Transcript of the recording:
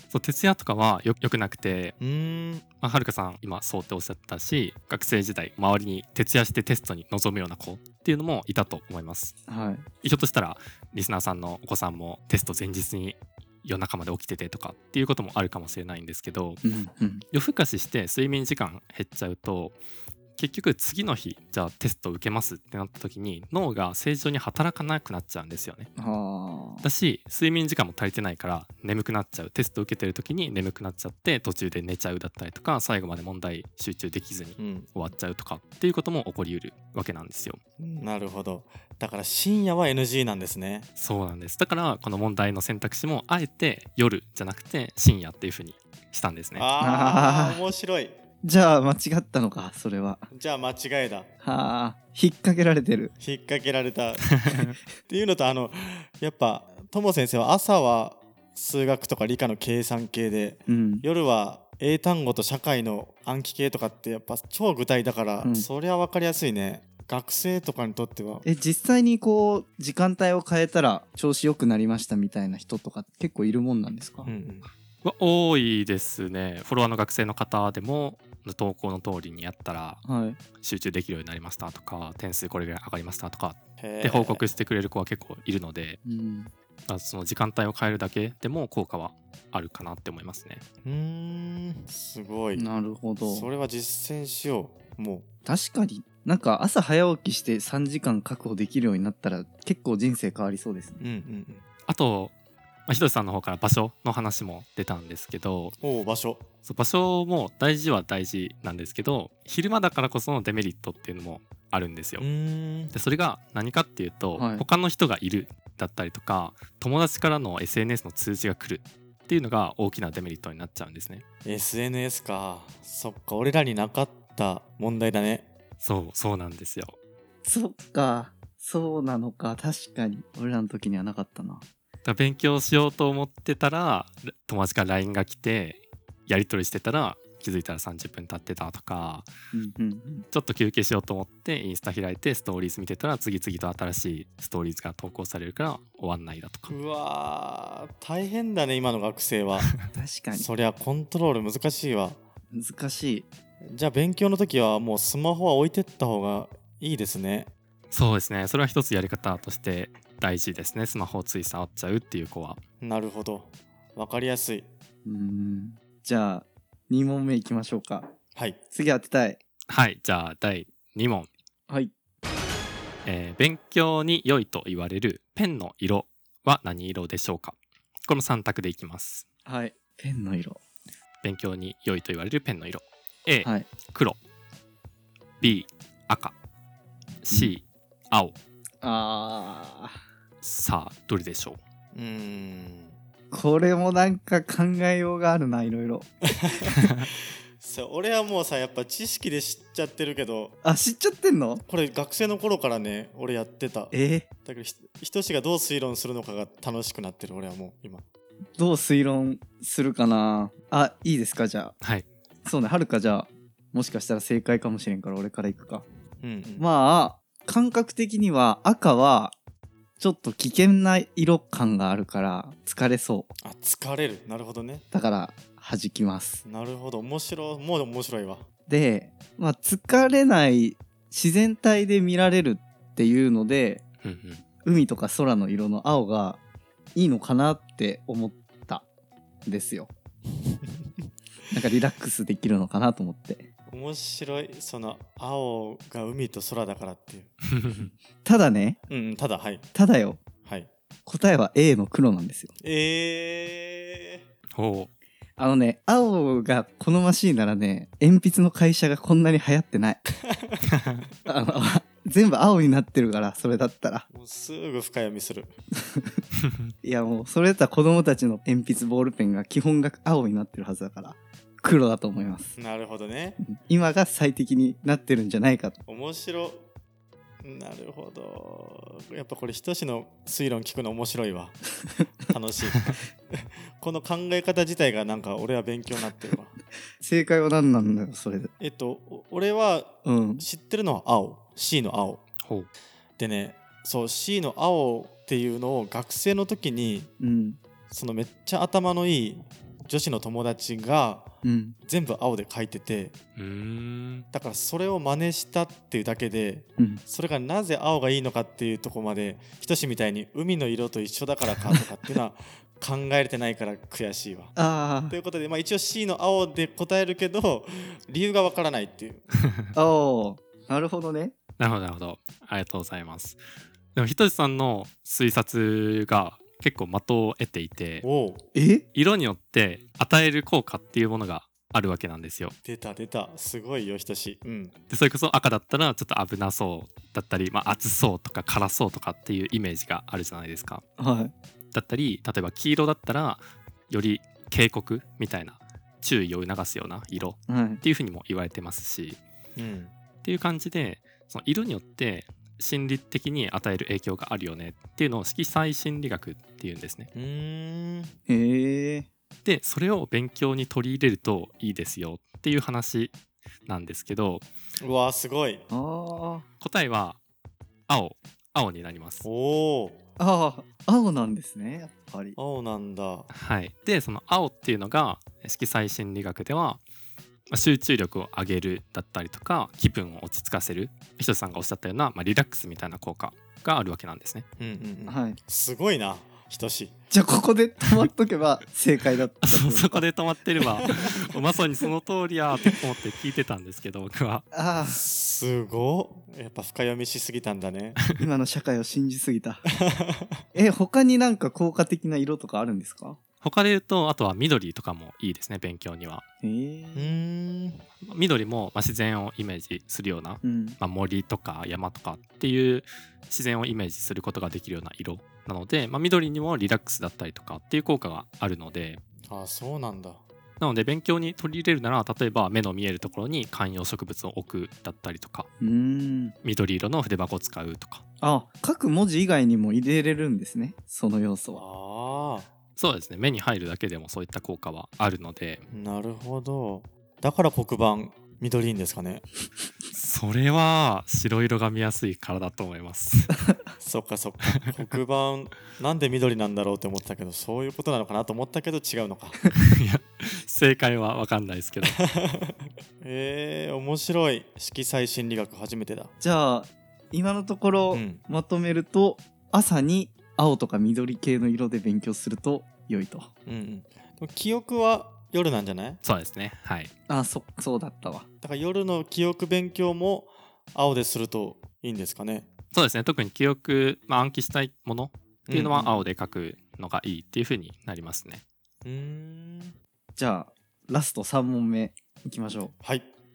そう徹夜とかはよよくなくて、うーんまあ、はるかさん今そうっておっしゃったし学生時代周りに徹夜してテストに臨むような子っていうのもいたと思います。はいひょっとしたらリスナーさんのお子さんもテスト前日に夜中まで起きててとかっていうこともあるかもしれないんですけどうんうん夜更かしして睡眠時間減っちゃうと結局次の日じゃあテスト受けますってなった時に脳が正常に働かなくなっちゃうんですよねあだし睡眠時間も足りてないから眠くなっちゃうテスト受けてる時に眠くなっちゃって途中で寝ちゃうだったりとか最後まで問題集中できずにうん終わっちゃうとかっていうことも起こりうるわけなんですよなるほどだから深夜は NG なんですねそうなんですだからこの問題の選択肢もあえて夜じゃなくて深夜っていう風にしたんですねああ ーー面白いじゃあ間違ったのかそれはじゃあ間違いだはあ引っ掛けられてる引っ掛けられ たっていうのとあのやっぱとも先生は朝は数学とか理科の計算系でうん夜は英単語と社会の暗記系とかってやっぱ超具体だから、うんそりゃ分かりやすいね学生とかにとってはえ実際にこう時間帯を変えたら調子良くなりましたみたいな人とか結構いるもんなんですか、うんうんは多いですねフォロワーの学生の方でも投稿の通りにやったらはい集中できるようになりましたとか点数これぐらい上がりましたとかへーって報告してくれる子は結構いるのでうん、あその時間帯を変えるだけでも効果はあるかなって思いますねうーんすごいなるほどそれは実践しようも確かになんか朝早起きして3時間確保できるようになったら結構人生変わりそうですねううんうんあと、まあ、ひとしさんの方から場所の話も出たんですけどうんおお場所そう場所も大事は大事なんですけど昼間だからこそのデメリットっていうのもあるんですよう。ーんでそれが何かっていうと、はい他の人がいるだったりとか友達からの SNS の通知が来るっていうのが大きなデメリットになっちゃうんですね。 SNS かそっか俺らになかった問題だねそうそうなんですよ。そっかそうなのか確かに俺らの時にはなかったなだから勉強しようと思ってたら友達から LINE が来てやり取りしてたら気づいたら30分経ってたとかうんうんうんちょっと休憩しようと思ってインスタ開いてストーリーズ見てたら次々と新しいストーリーズが投稿されるから終わんないだとかうわー大変だね今の学生は確かそりゃコントロール難しいわに難しいじゃあ勉強の時はもうスマホは置いてった方がいいですねそうですねそれは一つやり方として大事ですねスマホをつい触っちゃうっていう子はなるほどわかりやすいうーんじゃあ2問目いきましょうかはい次当てたいはいじゃあ第2問、はいえー勉強に良いと言われるペンの色は何色でしょうかこれも3択でいきますはいペンの色勉強に良いと言われるペンの色 A、はい黒 B 赤 C、青あさあどれでしょううーんーこれもなんか考えようがあるないろいろそう俺はもうさやっぱ知識で知っちゃってるけどあ知っちゃってんのこれ学生の頃からね俺やってただえけどひひとしがどう推論するのかが楽しくなってる俺はもう今どう推論するかなあいいですかじゃはいあそうねはるかじゃあもしかしたら正解かもしれんから俺からいくかうん、うんまあ感覚的には赤はちょっと危険な色感があるから疲れそうあ疲れるなるほどねだから弾きますなるほど面白いもう面白いわで、まあ、疲れない自然体で見られるっていうのでうんうん海とか空の色の青がいいのかなって思ったんですよなんかリラックスできるのかなと思って面白いその青が海と空だからっていう ただねうんうんただはいただよはい答えは A の黒なんですよえおうあのね青が好ましいならね鉛筆の会社がこんなに流行ってないあの全部青になってるからそれだったらー、もうすぐ深読みするいやもうそれだったら子供たちの鉛筆ボールペンが基本が青になってるはずだから黒だと思いますなるほどねうん今が最適になってるんじゃないかと面白なるほどやっぱこれひとしの推論聞くの面白いわ楽しいこの考え方自体がなんか俺は勉強になってるわ正解は何なんだよそれでえっとお俺はうん知ってるのは青 C の青ほうでねそう C の青っていうのを学生の時にうんそのめっちゃ頭のいい女子の友達がうん全部青で書いててうーんだからそれを真似したっていうだけでうんそれがなぜ青がいいのかっていうとこまでひとしみたいに海の色と一緒だからかとかっていうのは考えれてないから悔しいわ。あということで、まあ、一応 C の青で答えるけど理由がわからないっていうあ青なるほどねなるほどなるほどありがとうございますでもひとしさんの推察が結構的を得ていておおえ色によって与える効果っていうものがあるわけなんですよ出た出たすごいよひとしうんでそれこそ赤だったらちょっと危なそうだったり、まあ、熱そうとか辛そうとかっていうイメージがあるじゃないですかはいだったり例えば黄色だったらより警告みたいな注意を促すような色っはいていうふうにも言われてますしうんっていう感じでその色によって心理的に与える影響があるよねっていうのを色彩心理学っていうんですねうーんへえでそれを勉強に取り入れるといいですよっていう話なんですけどうわすごいあ答えは青青になりますおおあああ青なんですねやっぱり青なんだはい、でその青っていうのが色彩心理学ではまあ集中力を上げるだったりとか気分を落ち着かせるひとつさんがおっしゃったような、まあ、リラックスみたいな効果があるわけなんですね。うんうん、うん、はいすごいなひとしじゃあここで止まっとけば正解だった そうそこでで止まってればまさにその通りやって思って聞いてたんですけど僕はああすごっやっぱ深読みしすぎたんだね今の社会を信じすぎたえ他になんか効果的な色とかあるんですか他で言うとあとは緑とかもいいですね勉強にはへえうーん緑も、まあ自然をイメージするようなうんまあ、森とか山とかっていう自然をイメージすることができるような色なので、まあ、緑にもリラックスだったりとかっていう効果があるのであそうなんだなので勉強に取り入れるなら例えば目の見えるところに観葉植物を置くだったりとかうーん緑色の筆箱を使うとかあ書く文字以外にも入れれるんですねその要素はあそうですね目に入るだけでもそういった効果はあるのでなるほどだから黒板緑いんですかねそれは白色が見やすいからだと思います そっかそっか黒板なんで緑なんだろうって思ってたけどそういうことなのかなと思ったけど違うのかいや正解は分かんないですけどえー、面白い色彩心理学初めてだじゃあ今のとこうろんまとめると、朝に青とか緑系の色で勉強すると良いとうんうんでも記憶は夜なんじゃないそうですねはいあそそうだったわだから夜の記憶勉強も青でするといいんですかねそうですね特に記憶、まあ、暗記したいものっていうのはんん青で書くのがいいっていう風になりますねうーんじゃあラスト3問目いきましょはい